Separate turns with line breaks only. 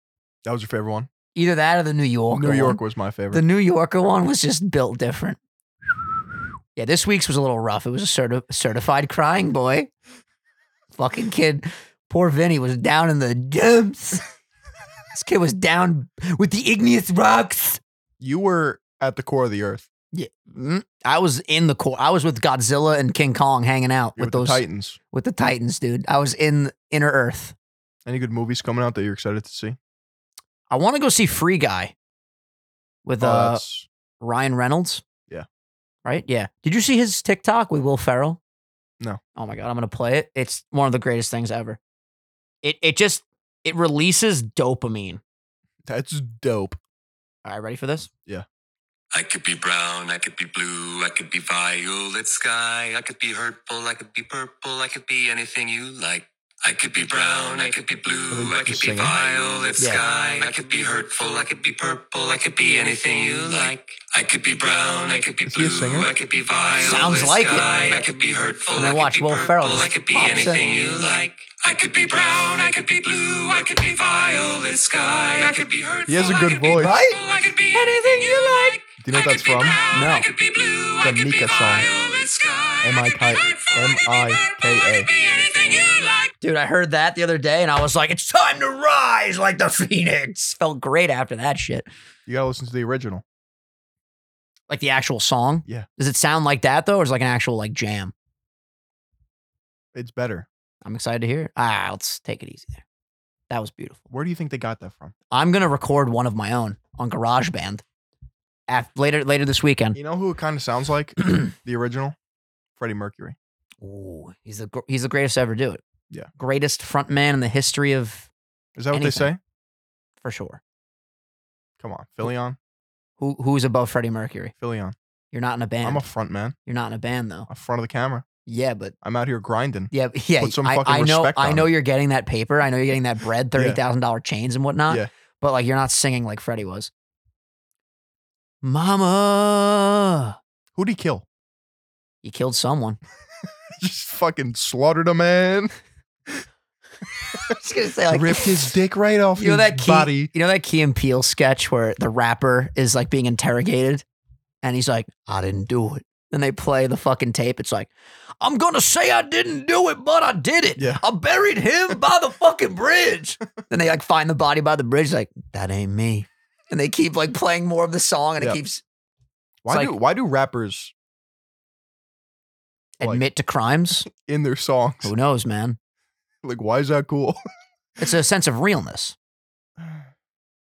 That was your favorite one.
Either that or the New York.
New York was my favorite.
The New Yorker one was just built different. Yeah, this week's was a little rough. It was a certi- certified crying boy. Fucking kid. Poor Vinny was down in the dumps. this kid was down with the igneous rocks.
you were at the core of the earth
Yeah. mm, I was in the core. I was with Godzilla and King Kong hanging out with,
You're with,
those
the Titans.
with the Titans, dude. I was in inner earth.
Any good movies coming out that you're excited to see?
I want to go see Free Guy with
Oh,
uh,
that's-
Ryan Reynolds.
Yeah.
Right? Yeah. Did you see his TikTok with Will Ferrell?
No.
Oh my god, I'm going to play it. It's one of the greatest things ever. It it just it releases dopamine.
that's dope.
All right, ready for this?
I could be brown, I could be blue, I could be violet sky, I could be hurtful, I could be purple, I could be anything you like. I could be brown, I could be blue, I could be violet
Yeah.
sky, I could be hurtful, I could be purple, I could be anything you like. I could be brown, I could be
Is he a
blue,
singer?
I could be violet
Sounds like it.
sky, I could be hurtful,
And then
I
watch
could be
Will
purple,
Ferrell
I
just
could be
pops in.
anything you like. I could be brown, I could be blue, I could be violet sky, I could be hurtful.
He has a
I
good
could be
voice.
purple, I could be anything you like.
Do you know what that's from?
No.
I could be blue. I
The
could be
Mika song.
violet sky. I could be
M.I.K.
hurtful, I could be purple, I could be anything you like.
Dude, I heard that the other day and I was like, "It's time to rise like the phoenix." Felt great after that shit.
You gotta listen to the original.
Like the actual song?
Yeah.
Does it sound like that though or is it like an actual like jam?
It's better.
I'm excited to hear it. Ah, let's take it easy there. That was beautiful.
Where do you think they got that from?
I'm going to record one of my own on GarageBand. after, later later this weekend.
You know who it kind of sounds like? the original? Freddie Mercury.
Ooh, he's the gr- he's the greatest to ever do it.
Yeah.
greatest front man in the history of
Is that what they
Anything.
say?
for sure.
Come on. Philly on.
Who who's above Freddie Mercury?
Philly on.
You're not in a band.
I'm a front man.
You're not in a band though.
I'm front of the camera.
Yeah, but
I'm out here grinding.
yeah, yeah.
Put some
I,
fucking
I know.
respect
I
on
know
it.
you're getting that paper. I know you're getting that bread,
Yeah.
thirty thousand dollar chains and whatnot.
Yeah.
But like, you're not singing like Freddie was. Mama,
Who'd he kill?
he killed someone.
Just fucking slaughtered a man.
I was gonna say like
Ripped his dick right off
You know
his
that key,
body.
you know that Key and Peele sketch where the rapper is like being interrogated, and he's like, "I didn't do it." Then they play the fucking tape. It's like, "I'm gonna say I didn't do it, but I did it.
Yeah.
I buried him by the fucking bridge." then they like find the body by the bridge. Like that ain't me. And they keep like playing more of the song, and
Yeah.
it keeps
Why
like-
do why do rappers Like-
admit to crimes.
in their songs
Who knows, man?
like why is that cool?
It's a sense of realness.
I